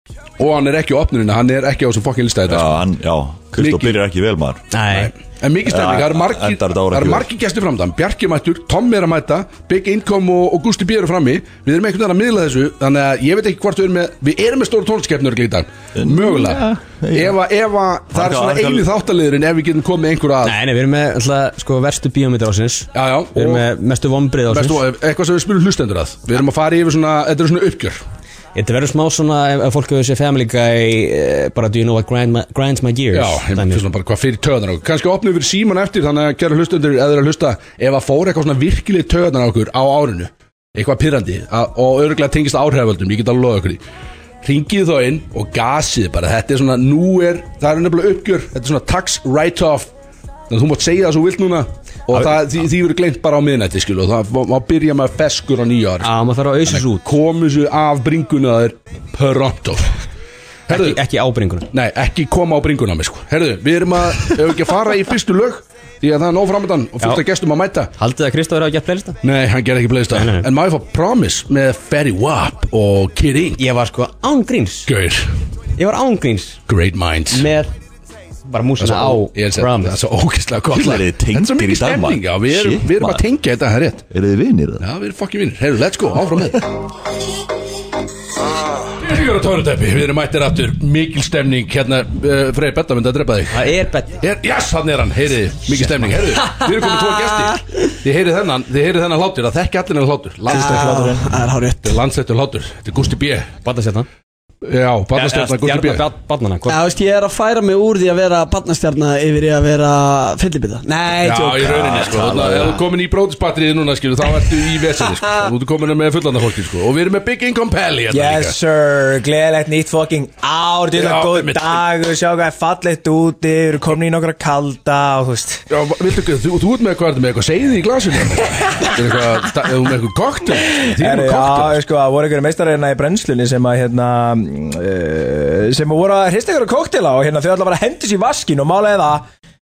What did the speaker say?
Og hann er ekki á opnunina, hann er ekki á þessum fokkin lista í dag, Já, sko. hann, já, Kristó Mikið. byrjar ekki vel maður Nei, En mikið stemning, Ja, það eru margir, enda er þetta ára það eru fjör. margir gestir framdann Bjarki er mættur, Tommi er að mæta Big Income og, og Gusti B eru frammi Við erum einhvern veginn að miðla þessu Þannig að ég veit ekki hvort við erum með Við erum með stóra tónliskeppnur í dag Mögulega ja, ja. Ef, að- ef að það er Marga- svona marga- einu þáttaliðurinn Ef við getum komið einhverja að Nei, nei, við erum með alltaf, sko, verstu bíómyndar ásins Já, já, Við erum og- með mestu vombrið Veist ásins þú, eitthvað sem við spyrum hlustendur að Við erum að fara yfir svona, þetta er svona uppgjör Þetta verður smá svona ef ef fólk hefur séð Family Guy eh, bara do you know what grind my, grinds my gears Já, ég dæmi. finnst svona bara hvað fyrir töðan okkur Kanski opnum við síman eftir þannig að gera hlustendur eða þeir að hlusta ef að fór eitthvað svona virkileg töðan okkur á árinu eitthvað pyrrandi og örgulega tengist áhrifaldum ég get að loða okkur því Ringið þá inn og gasið bara þetta er svona, nú er, það er nefnilega uppgjör þetta er svona tax write-off þannig að þú mátt segja það svo vilt núna og það, því, því verður gleymt bara á miðnætti skilu og það má- má byrja með feskur á nýja ári Á, maður þarf að auðsins út komu sér af bringuna þær pronto Herðu, Ekki ábringunum Nei, ekki koma á bringuna á mig sko Herðu, við erum að, ef við ekki að fara í fyrstu lög Því að það er nóg framöndan og fullt Já. að gestum að mæta Haldið þið að Kristóður hafa gert playlista? Nei, hann gerði ekki playlista Nei, nei. En maður fá Promise með Ferry Wap og Kid Ink Ég var sko ángríns Gaur, Ég var ángríns Great Minds með bara músina á Ég er sem- Promise Það er svo ógeðslega gott Fyllir lag. þið Þetta er tengdir svo mikið í dag, maður? stemning, já, Við erum, Shit, við erum að maður. tengja þetta, það er rétt Eru þið vinir það? Já, við erum fokkin vinnir Herru, let's go, áfram með Peningur og tónutæpi, við erum mættir aftur Mikil stemning, hérna uh, Freyr Betta myndi að drepa þig Það er bett Er, yes, hann er hann, heyriði, mikið stemning Heyriði, við erum komið tvo gesti Þið heyrið þennan, þið heyrið þennan hlátur, það þekki allir hennar hlátur Landslættur Það er hárið Landslættur hlátur, þetta er Gusti B Batnastjarnan Já, barnastjörna Gusti B Batnana Já, þú veist, ég er að færa mig úr því að vera barnastjarnar yfir í að vera fyllibita. Nei, Já, tjók. í rauninni, sko Þannig að ef þú komin í brótisbatterið núna, skilu, þá ertu í vesinni, sko Þú ert komin með fullandar fólki, sko Og við erum með Big Income Pally hérna Yes sir, gleðilegt nýtt fucking ár Þetta Já, er góð einmitt. dagur, sjá hvað er fallegt úti Við erum komin í nokkra kalda og þú veist Já, viltu ekki, þú, þú ert með hvað, ertu með eitthvað seiði í glasinu Er eitthvað, er þú með eitthvað koktel Þið Herru, erum koktel Já, sko, það voru einhverju meistarina í brennslunni sem að hérna uh, sem að voru að hrista einhverju koktela og hérna þau allavega bara hendur sér í vaskin og málega það